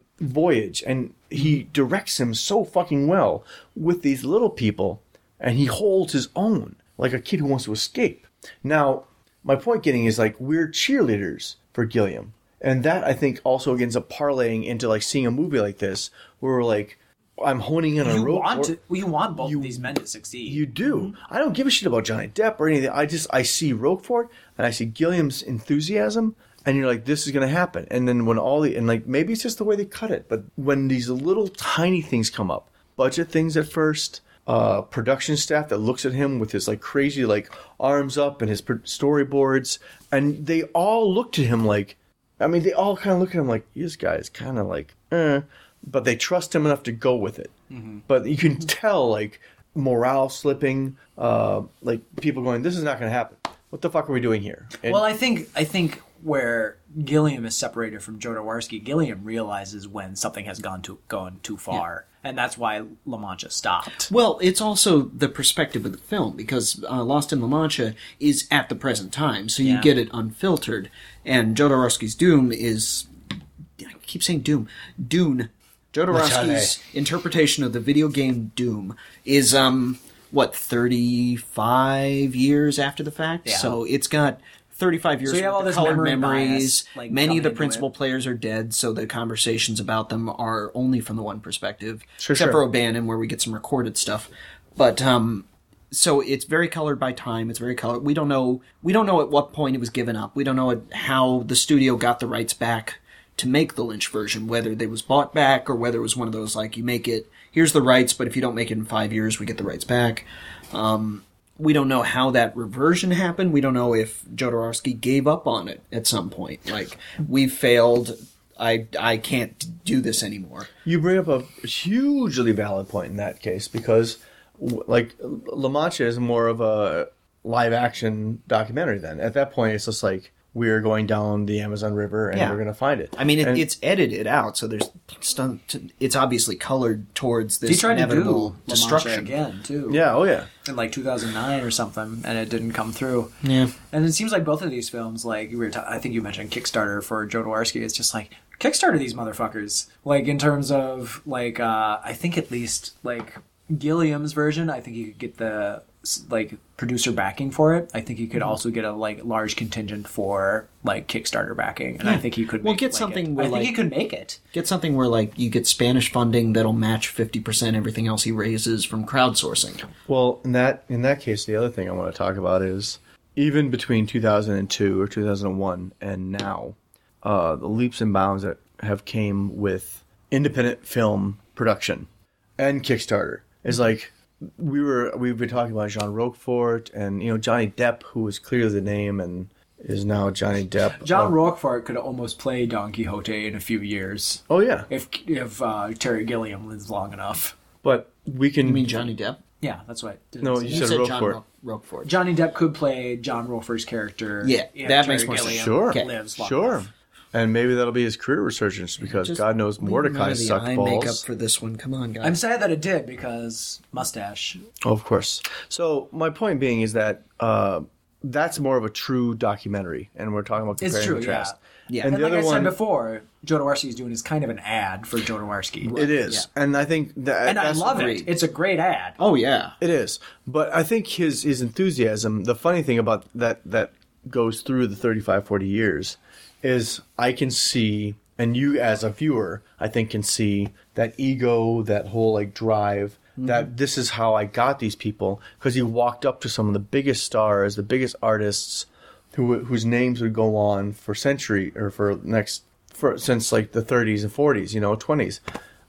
voyage and he directs him so fucking well with these little people and he holds his own like a kid who wants to escape now my point getting is like we're cheerleaders for gilliam and that i think also ends up parlaying into like seeing a movie like this where we're like i'm honing in on You a rope want or- to, well, you want both of these men to succeed. you do. I don't give a shit about Johnny Depp or anything. I just I see Roquefort and I see Gilliam's enthusiasm, and you're like, this is gonna happen. And then when all the and like maybe it's just the way they cut it, but when these little tiny things come up, budget things at first, uh, production staff that looks at him with his like crazy like arms up and his pr- storyboards, and they all look to him like, I mean, they all kind of look at him like this guy is kind of like, eh, but they trust him enough to go with it. But you can tell like morale slipping, uh, like people going, "This is not going to happen. What the fuck are we doing here?" And Well, I think I think where Gilliam is separated from Jodorowsky, Gilliam realizes when something has gone too gone too far, and that's why La Mancha stopped. Well, it's also the perspective of the film because uh, Lost in La Mancha is at the present time, so Yeah. you get it unfiltered. And Jodorowsky's Doom is. I keep saying Doom. Dune. Jodorowsky's interpretation of the video game Doom is um what 35 years after the fact. Yeah. So it's got 35 years So you have worth all of this colored memory memories. bias, like, Many coming of the into principal it. players are dead, so the conversations about them are only from the one perspective, Sure, except sure. for O'Bannon, where we get some recorded stuff. But um, so it's very colored by time. It's very colored. We don't know. We don't know at what point it was given up. We don't know at how the studio got the rights back to make the Lynch version. Whether they was bought back or whether it was one of those like you make it. Here's the rights, but if you don't make it in five years, we get the rights back. Um, we don't know how that reversion happened. We don't know if Jodorowsky gave up on it at some point. Like we failed. I I can't do this anymore. You bring up a hugely valid point in that case because, w- like, La Mancha is more of a live action documentary. Then at that point, it's just like we're going down the Amazon River and Yeah. we're going to find it. I mean, it, And- it's edited out, so there's stunt. It's obviously colored towards this He tried to do La inevitable Mancha destruction. again too. yeah, oh yeah. in like 2009 or something, and it didn't come through. Yeah. And it seems like both of these films, like we were, ta- I think you mentioned Kickstarter for Jodorowsky. It's just like Kickstarter these motherfuckers. Like in terms of like, uh, I think at least like Gilliam's version, I think you could get the s- like producer backing for it. I think you Mm-hmm. could also get a like large contingent for like Kickstarter backing, and I think he could. Well, make, get like, something it. where, I think like- he could make it. Get something where like you get Spanish funding that'll match fifty percent everything else he raises from crowdsourcing. Well, in that in that case, the other thing I want to talk about is even between 2002 or 2001 and now, uh, the leaps and bounds that have came with independent film production and Kickstarter is like we were we've been talking about Jean Roquefort and you know Johnny Depp, who was clearly the name and is now Johnny Depp. John Oh, Roquefort could almost play Don Quixote in a few years oh yeah, if if uh, Terry Gilliam lives long enough. but we can. You mean Johnny Depp? Yeah, that's right. No, you, You said, said John Roquefort. Ro- Roquefort. Johnny Depp could play John Rolfer's character. Yeah, if that Terry makes more Gilliam sense. Sure, Lives long sure. enough. And maybe that'll be his career resurgence because Just God knows Mordecai remember the sucked eye balls. makeup for this one. Come on, guys. I'm sad that it did because mustache. Oh, of course. So my point being is that uh, that's more of a true documentary, and we're talking about It's comparing true, and yeah. contrast. Yeah. and, And, the like other I said one before, Jodorowsky is doing is kind of an ad for Jodorowsky. it is, and I think that And I that's- love it. It's a great ad. oh yeah. It is, but I think his his enthusiasm. The funny thing about that that goes through the 35, 40 years is I can see, and you as a viewer, I think can see that ego, that whole like drive. That this is how I got these people because he walked up to some of the biggest stars, the biggest artists, who whose names would go on for century or for next for since like the 30s and 40s, you know, 20s.